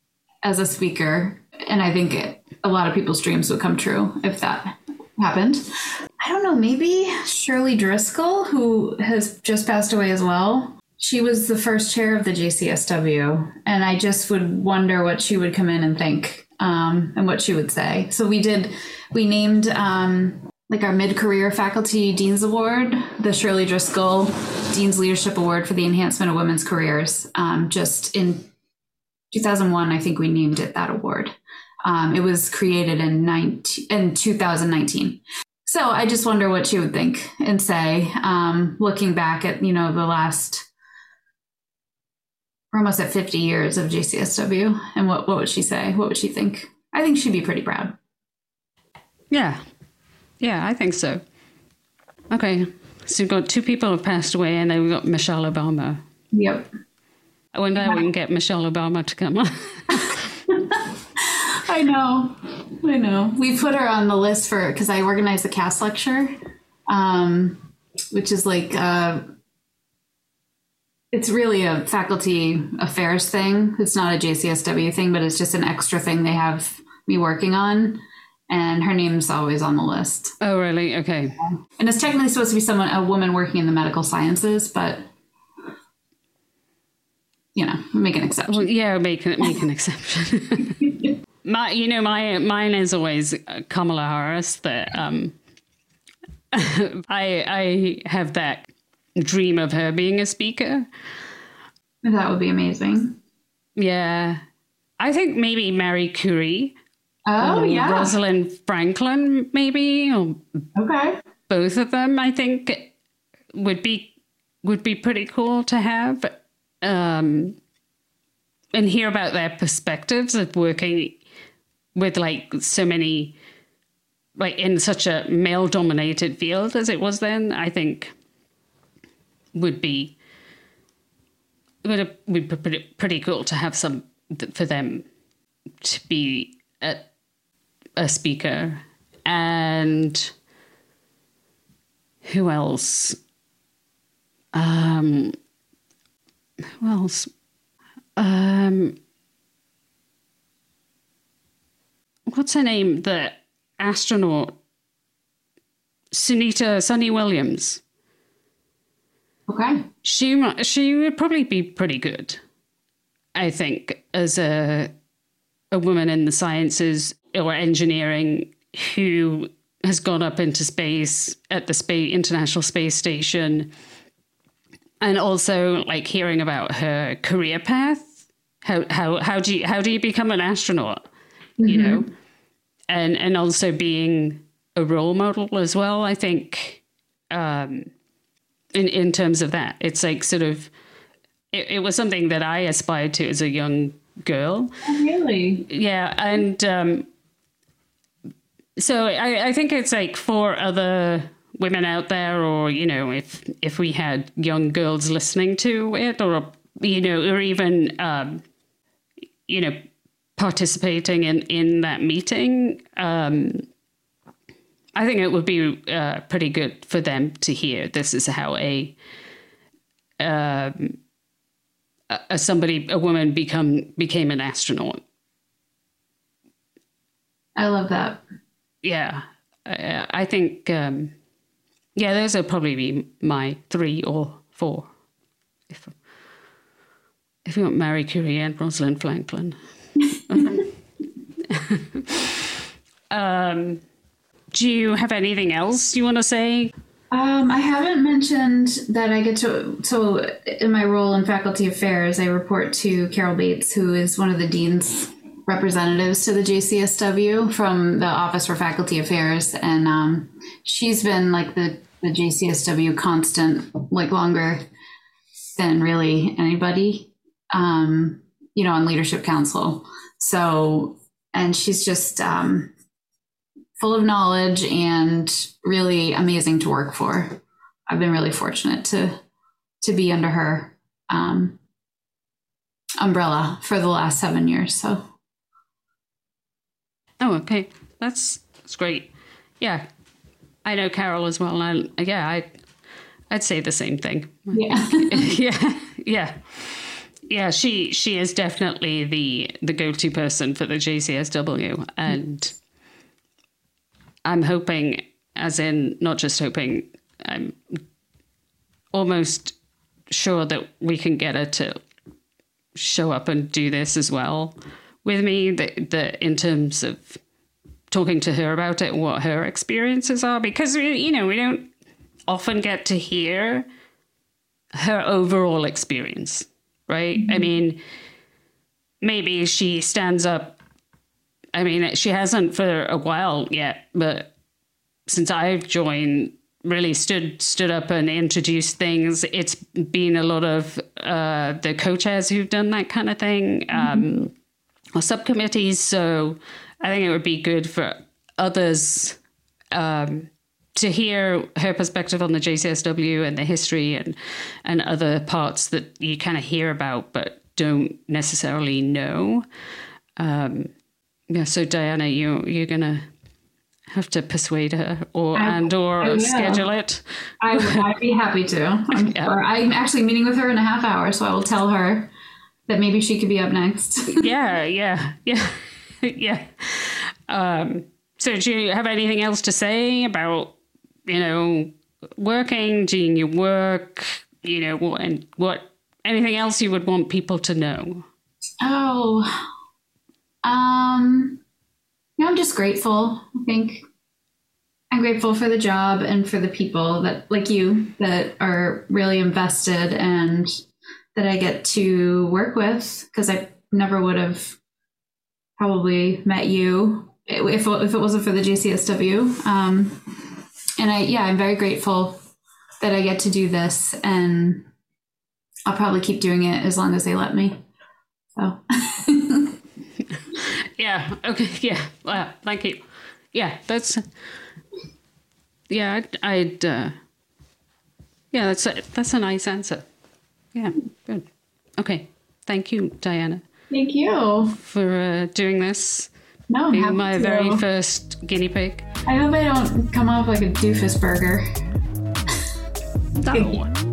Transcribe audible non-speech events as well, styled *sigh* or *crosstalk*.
as a speaker, and I think it, a lot of people's dreams would come true if that happened. I don't know, maybe Shirley Driscoll, who has just passed away as well. She was the first chair of the JCSW, and I just would wonder what she would come in and think um, and what she would say. So we did, we named um, like our mid-career faculty dean's award the shirley driscoll dean's leadership award for the enhancement of women's careers um, just in 2001 i think we named it that award um, it was created in, 19, in 2019 so i just wonder what she would think and say um, looking back at you know the last we're almost at 50 years of jcsw and what, what would she say what would she think i think she'd be pretty proud yeah yeah, I think so. Okay, so we've got two people have passed away, and then we've got Michelle Obama. Yep. I wonder yeah. how we can get Michelle Obama to come on. *laughs* I know, I know. We put her on the list for because I organized the Kass lecture, um, which is like uh, it's really a faculty affairs thing. It's not a JCSW thing, but it's just an extra thing they have me working on and her name's always on the list. Oh, really? Okay. And it's technically supposed to be someone, a woman working in the medical sciences, but you know, make an exception. Well, yeah, make an, make an exception. *laughs* my, you know, my mine is always Kamala Harris. That um, *laughs* I I have that dream of her being a speaker. That would be amazing. Yeah, I think maybe Marie Curie Oh, yeah. Rosalind Franklin, maybe. Or okay. Both of them, I think, would be would be pretty cool to have. Um, and hear about their perspectives of working with like so many like in such a male dominated field as it was then i think would be would, be pretty, pretty cool to have some for them to be at a speaker and who else? Um, who else? Um, what's her name? The astronaut Sunita Sunny Williams. Okay. She she would probably be pretty good, I think, as a a woman in the sciences or engineering who has gone up into space at the space international space station and also like hearing about her career path how how how do you how do you become an astronaut mm-hmm. you know and and also being a role model as well i think um in in terms of that. It's like sort of it, it was something that i aspired to as a young girl. Oh, really? Yeah and um so I, I think it's like for other women out there, or you know, if if we had young girls listening to it, or you know, or even um, you know, participating in in that meeting, um, I think it would be uh, pretty good for them to hear. This is how a um, a somebody a woman become became an astronaut. I love that yeah, uh, I think um, yeah, those will probably be my three or four. If if you want Marie Curie and Rosalind Franklin. *laughs* um, do you have anything else you want to say? Um, I haven't mentioned that I get to so in my role in faculty affairs, I report to Carol Bates, who is one of the deans representatives to the JCSW from the Office for Faculty Affairs, and um, she's been like the the JCSW constant, like longer than really anybody, um, you know, on Leadership Council. So, and she's just um, full of knowledge and really amazing to work for. I've been really fortunate to to be under her um, umbrella for the last seven years. So Oh, okay. That's that's great. Yeah, I know Carol as well, and I, yeah, I I'd say the same thing. Yeah, *laughs* yeah, yeah, yeah. She she is definitely the the go to person for the JCSW, and I'm hoping, as in not just hoping, I'm almost sure that we can get her to show up and do this as well with me that, that in terms of talking to her about it, what her experiences are, because we, you know we don't often get to hear her overall experience, right? Mm-hmm. I mean, maybe she stands up. I mean, she hasn't for a while yet, but since I've joined, really stood stood up and introduced things. It's been a lot of uh, the co-chairs who've done that kind of thing. Mm-hmm. Um, or subcommittees. So I think it would be good for others um, to hear her perspective on the JCSW and the history and and other parts that you kind of hear about but don't necessarily know. Um, yeah, so Diana, you you're gonna have to persuade her or I, and or schedule it. I would *laughs* be happy to. I'm, yeah. I'm actually meeting with her in a half hour, so I will tell her that maybe she could be up next. *laughs* yeah, yeah, yeah, *laughs* yeah. Um, so, do you have anything else to say about, you know, working, doing your work, you know, what and what anything else you would want people to know? Oh, um, you know, I'm just grateful. I think I'm grateful for the job and for the people that, like you, that are really invested and that I get to work with because I never would have probably met you if, if it wasn't for the JCSW. Um, and I, yeah, I'm very grateful that I get to do this and I'll probably keep doing it as long as they let me. So. *laughs* yeah. Okay. Yeah. Well, thank you. Yeah. That's, yeah, I'd, I'd uh, yeah, that's a, that's a nice answer. Yeah, good. Okay. Thank you, Diana. Thank you for uh, doing this. No, being my to. very first guinea pig. I hope I don't come off like a doofus burger. No.